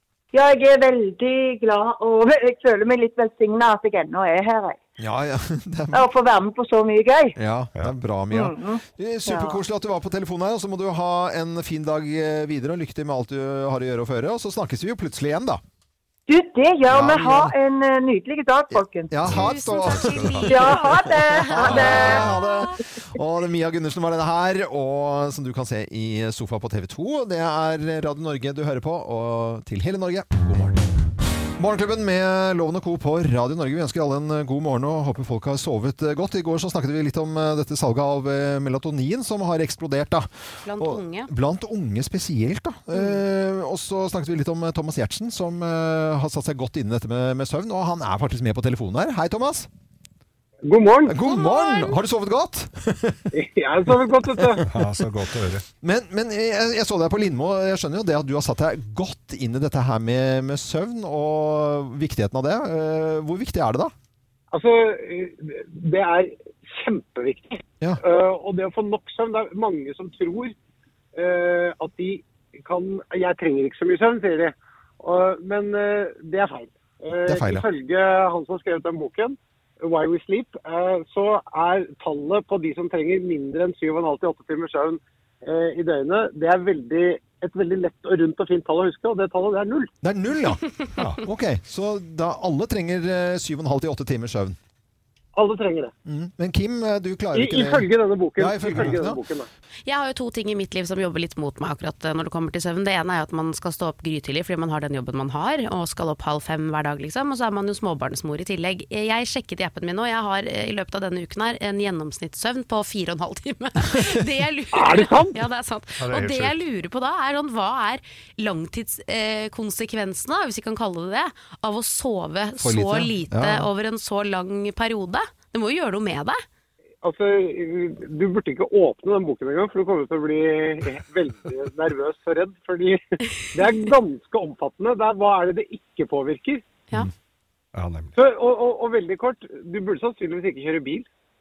Ja, jeg er veldig glad, og jeg føler meg litt velsigna at jeg ennå er her. Jeg. Ja, ja. Det er Og får være med på så mye gøy. Ja, det er bra, Mia. Mm, Eh, Superkoselig at du var på telefonen her. Og så må du ha en fin dag eh, videre, og lykke til med alt du har å gjøre og føre. Og så snakkes vi jo plutselig igjen, da. Du, det gjør vi. men- Ha en eh, nydelig dag, folkens. Ja, ha det. Tusen takk i like Ja, ha det. Ha det. Ha det. Og det er Mia Gundersen var denne her, og som du kan se i sofa på TV 2. Det er Radio Norge du hører på, og til hele Norge, god morgen. Morgenklubben med Loven og Co. på Radio Norge. Vi ønsker alle en eh, god morgen og håper folk har sovet eh, godt. I går så snakket vi litt om eh, dette salget av eh, melatonin som har eksplodert. da. Blant Og- unge. Blant unge spesielt, da. Eh, og så snakket vi litt om eh, Thomas Giertsen, som eh, har satt seg godt inn i dette med, med søvn. Og han er faktisk med på telefonen her. Hei, Thomas. God morgen. God morgen! Har du sovet godt? Jeg sover godt, vet du. Ja, så godt å høre. Men, men jeg, jeg så deg på Lindmo, og jeg skjønner jo det at du har satt deg godt inn i dette her med, med søvn og viktigheten av det. Eh, Hvor viktig er det, da? Altså, eh, det er kjempeviktig. Ja. Eh, og det å få nok søvn Det er mange som tror eh, at de kan Jeg trenger ikke så mye søvn, sier de. Og- men eh, det er feil. Eh, Det er feil, ja. Ifølge han som har skrevet den boken, Why We Sleep, eh, så er tallet på de som trenger mindre enn 7,5-8 timer søvn eh, i døgnet, det er veldig, et veldig lett og rundt og fint tall å huske, og det tallet det er null. Det er null, ja. ja. Ok, så da alle trenger eh, 7,5 til 8 timers søvn. Alle trenger det. Mm. Men Kim, eh, du klarer I, ikke det. ifølge denne boken. Ja, ifølge boken, ja. denne boken da. Jeg har jo to ting i mitt liv som jobber litt mot meg akkurat eh, når det kommer til søvn. Det ene er jo at man skal stå opp grytidlig fordi man har den jobben man har, og skal opp halv fem hver dag, liksom. Og så er man jo småbarnsmor i tillegg. Eh, Jeg sjekket i appen min nå, jeg har eh, i løpet av denne uken her en gjennomsnittssøvn på fire og en halv time. Det jeg lurer Er det sant? Ja, det er sant. Ja, det er helt og det jeg lurer på da, er sånn hva er langtidskonsekvensene, hvis vi kan kalle det det, av å sove For lite, ja. så lite Ja, ja. over en så lang periode? Det må jo gjøre noe med deg. Altså, Du burde ikke åpne den boken engang, for du kommer til å bli veldig nervøs og redd. fordi det er ganske omfattende. Det er, hva er det det ikke påvirker? Ja. Ja, nemlig. Så, og, og, og veldig kort, du burde sannsynligvis ikke kjøre bil.